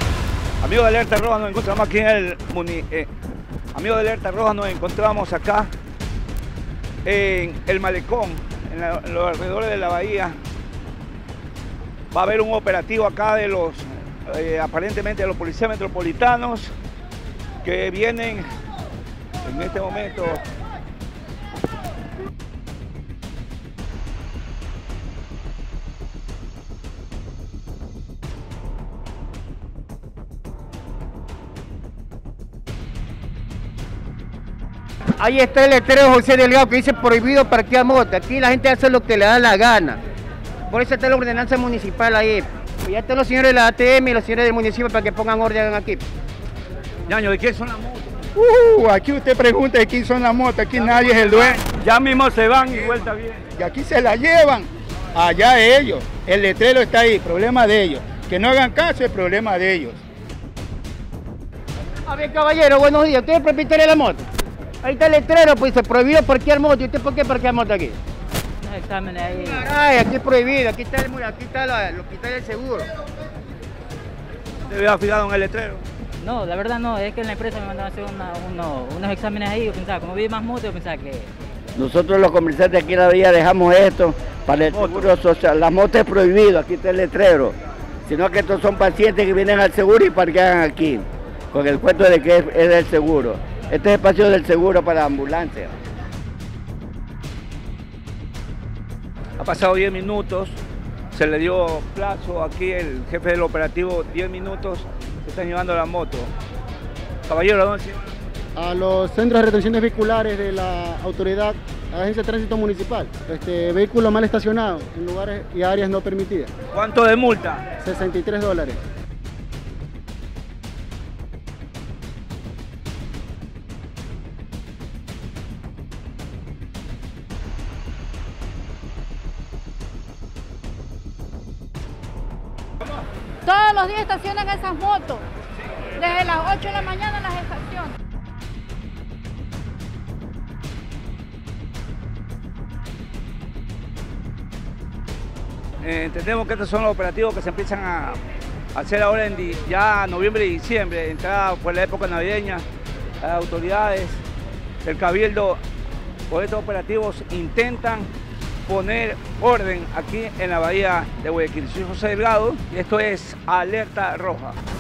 Amigos de Alerta Roja, nos encontramos aquí en el eh, Amigos de Alerta Roja, nos encontramos acá en el malecón, en, los alrededores de la bahía. Va a haber un operativo acá de los, eh, aparentemente de los policías metropolitanos que vienen en este momento Ahí está el letrero de José Delgado que dice prohibido parquear moto. Aquí la gente hace lo que le da la gana. Por eso está la ordenanza municipal ahí. Ya están los señores de la ATM y los señores del municipio para que pongan orden aquí. Ñaño, ¿de quién son las motos? Uh, aquí usted pregunta de quién son las motos, aquí nadie es el dueño. Ya mismo se van y vuelta bien. Y aquí se la llevan, allá ellos. El letrero está ahí, problema de ellos. Que no hagan caso es problema de ellos. A ver, caballero, buenos días. ¿Usted es propietario de la moto? Ahí está el letrero, pues se prohibido parquear moto. ¿Y usted por qué parquear moto aquí? Unos exámenes ahí. Ay, aquí es prohibido, aquí está el, aquí está la, lo está el seguro. ¿Te había fijado en el letrero? No, la verdad no, es que en la empresa me mandaron a hacer unos exámenes ahí, yo pensaba, como vi más motos, yo pensaba que... Nosotros los comerciantes aquí en la vía dejamos esto para el seguro social. La moto es prohibido, aquí está el letrero. Sino que estos son pacientes que vienen al seguro y parquean aquí, con el cuento de que es, es del seguro. Este es espacio del seguro para ambulancia. Ha pasado 10 minutos, se le dio plazo aquí, el jefe del operativo, 10 minutos, se están llevando la moto. Caballero, ¿a dónde se A los centros de retenciones vehiculares de la autoridad, Agencia de Tránsito Municipal. Este, vehículo mal estacionado en lugares y áreas no permitidas. ¿Cuánto de multa? 63 dólares. Todos los días estacionan esas motos, desde las 8 de la mañana en las estaciones. Eh, entendemos que estos son los operativos que se empiezan a hacer ahora en ya noviembre y diciembre, entrada por la época navideña, las autoridades, el cabildo, por estos operativos intentan poner orden aquí en la bahía de Guayaquil. Soy José Delgado y esto es Alerta Roja.